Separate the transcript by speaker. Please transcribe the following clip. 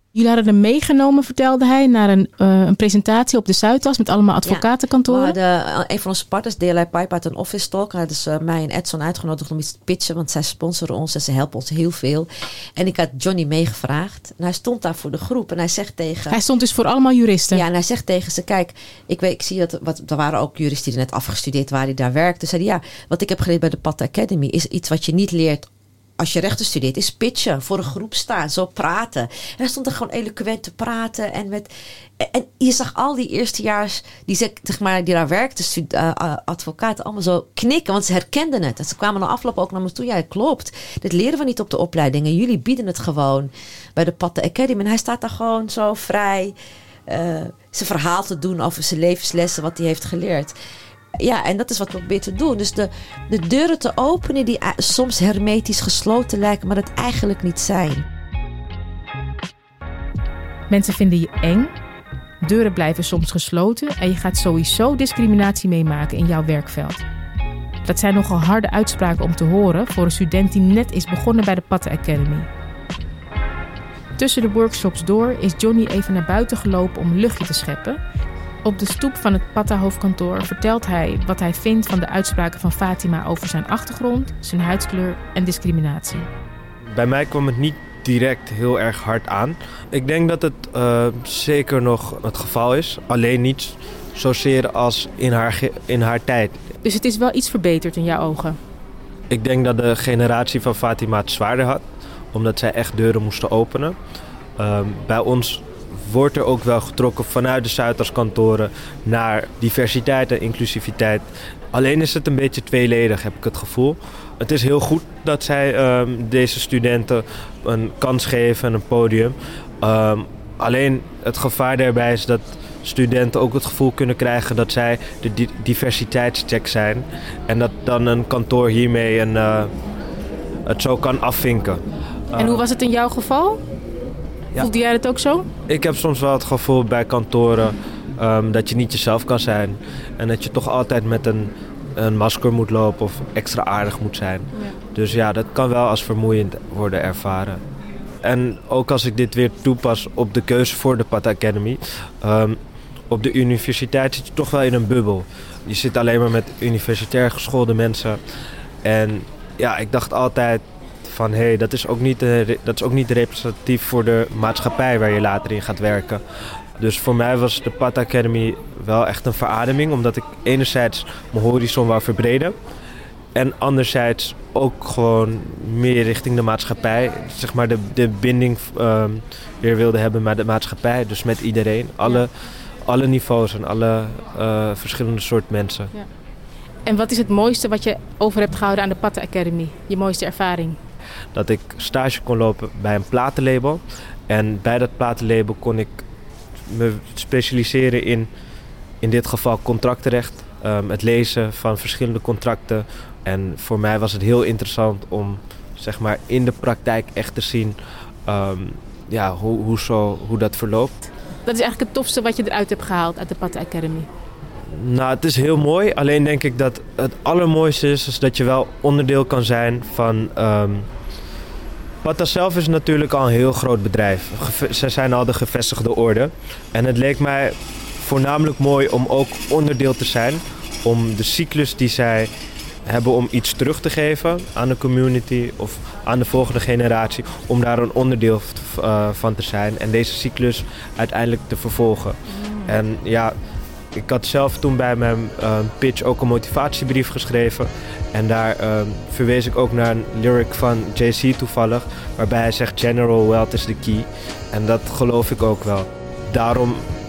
Speaker 1: Jullie hadden hem meegenomen, vertelde hij, naar een, uh, een presentatie op de Zuidas met allemaal advocatenkantoren.
Speaker 2: Ja, we hadden, uh, een van onze partners, DLI Pipe, uit een office talk. Hadden ze mij en Edson uitgenodigd om iets te pitchen, want zij sponsoren ons en ze helpen ons heel veel. En ik had Johnny meegevraagd. En hij stond daar voor de groep en hij zegt tegen...
Speaker 1: Hij stond dus voor allemaal juristen?
Speaker 2: Ja, en hij zegt tegen ze, kijk, ik, weet, ik zie dat, wat, er waren ook juristen die er net afgestudeerd waren, die daar werkten. Zeiden, ja, wat ik heb geleerd bij de Pat Academy is iets wat je niet leert als je rechten studeert, is pitchen, voor een groep staan, zo praten. En hij stond er gewoon eloquent te praten. En, met, en je zag al die eerstejaars, die, zeg maar, die daar werkten, uh, advocaten, allemaal zo knikken, want ze herkenden het. En ze kwamen na afloop ook naar me toe. Ja, klopt. Dit leren we niet op de opleidingen. Jullie bieden het gewoon bij de Patte Academy. En hij staat daar gewoon zo vrij uh, zijn verhaal te doen over zijn levenslessen, wat hij heeft geleerd. Ja, en dat is wat we proberen te doen. Dus de, de deuren te openen die soms hermetisch gesloten lijken, maar het eigenlijk niet zijn.
Speaker 1: Mensen vinden je eng. Deuren blijven soms gesloten en je gaat sowieso discriminatie meemaken in jouw werkveld. Dat zijn nogal harde uitspraken om te horen voor een student die net is begonnen bij de Patte Academy. Tussen de workshops door is Johnny even naar buiten gelopen om luchtje te scheppen op de stoep van het Patta-hoofdkantoor vertelt hij wat hij vindt van de uitspraken van Fatima over zijn achtergrond, zijn huidskleur en discriminatie.
Speaker 3: Bij mij kwam het niet direct heel erg hard aan. Ik denk dat het uh, zeker nog het geval is, alleen niet zozeer als in haar, in haar tijd.
Speaker 1: Dus het is wel iets verbeterd in jouw ogen?
Speaker 3: Ik denk dat de generatie van Fatima het zwaarder had, omdat zij echt deuren moesten openen. Uh, bij ons wordt er ook wel getrokken vanuit de Zuidas-kantoren naar diversiteit en inclusiviteit. Alleen is het een beetje tweeledig, heb ik het gevoel. Het is heel goed dat zij um, deze studenten een kans geven en een podium. Um, alleen het gevaar daarbij is dat studenten ook het gevoel kunnen krijgen dat zij de di diversiteitscheck zijn. En dat dan een kantoor hiermee een, uh, het zo kan afvinken.
Speaker 1: En hoe was het in jouw geval? Ja. Voelde jij het ook zo?
Speaker 3: Ik heb soms wel het gevoel bij kantoren um, dat je niet jezelf kan zijn. En dat je toch altijd met een, een masker moet lopen of extra aardig moet zijn. Ja. Dus ja, dat kan wel als vermoeiend worden ervaren. En ook als ik dit weer toepas op de keuze voor de Pat Academy. Um, op de universiteit zit je toch wel in een bubbel. Je zit alleen maar met universitair geschoolde mensen. En ja, ik dacht altijd, van hé, hey, dat, is ook niet, uh, dat is ook niet representatief voor de maatschappij waar je later in gaat werken. Dus voor mij was de Pat Academy wel echt een verademing, omdat ik enerzijds mijn horizon wou verbreden. En anderzijds ook gewoon meer richting de maatschappij. Zeg maar de, de binding uh, weer wilde hebben met de maatschappij. Dus met iedereen. Alle, ja. alle niveaus en alle uh, verschillende soort mensen. Ja.
Speaker 1: En wat is het mooiste wat je over hebt gehouden aan de Patta Academy? Je mooiste ervaring?
Speaker 3: Dat ik stage kon lopen bij een platenlabel. En bij dat platenlabel kon ik me specialiseren in, in dit geval contractenrecht. Um, het lezen van verschillende contracten. En voor mij was het heel interessant om zeg maar, in de praktijk echt te zien um, ja, hoe, hoe, zo, hoe dat verloopt.
Speaker 1: Dat is eigenlijk het tofste wat je eruit hebt gehaald uit de Pat Academy.
Speaker 3: Nou, het is heel mooi. Alleen denk ik dat het allermooiste is, is dat je wel onderdeel kan zijn van. Um, Pata zelf is natuurlijk al een heel groot bedrijf. Ze zijn al de gevestigde orde. En het leek mij voornamelijk mooi om ook onderdeel te zijn. Om de cyclus die zij hebben om iets terug te geven aan de community of aan de volgende generatie, om daar een onderdeel eh, van te zijn en deze cyclus uiteindelijk te vervolgen. En ja, ik had zelf toen bij mijn eh, pitch ook een motivatiebrief geschreven. En daar eh, verwees ik ook naar een lyric van JC toevallig, waarbij hij zegt General wealth is the key. En dat geloof ik ook wel. Daarom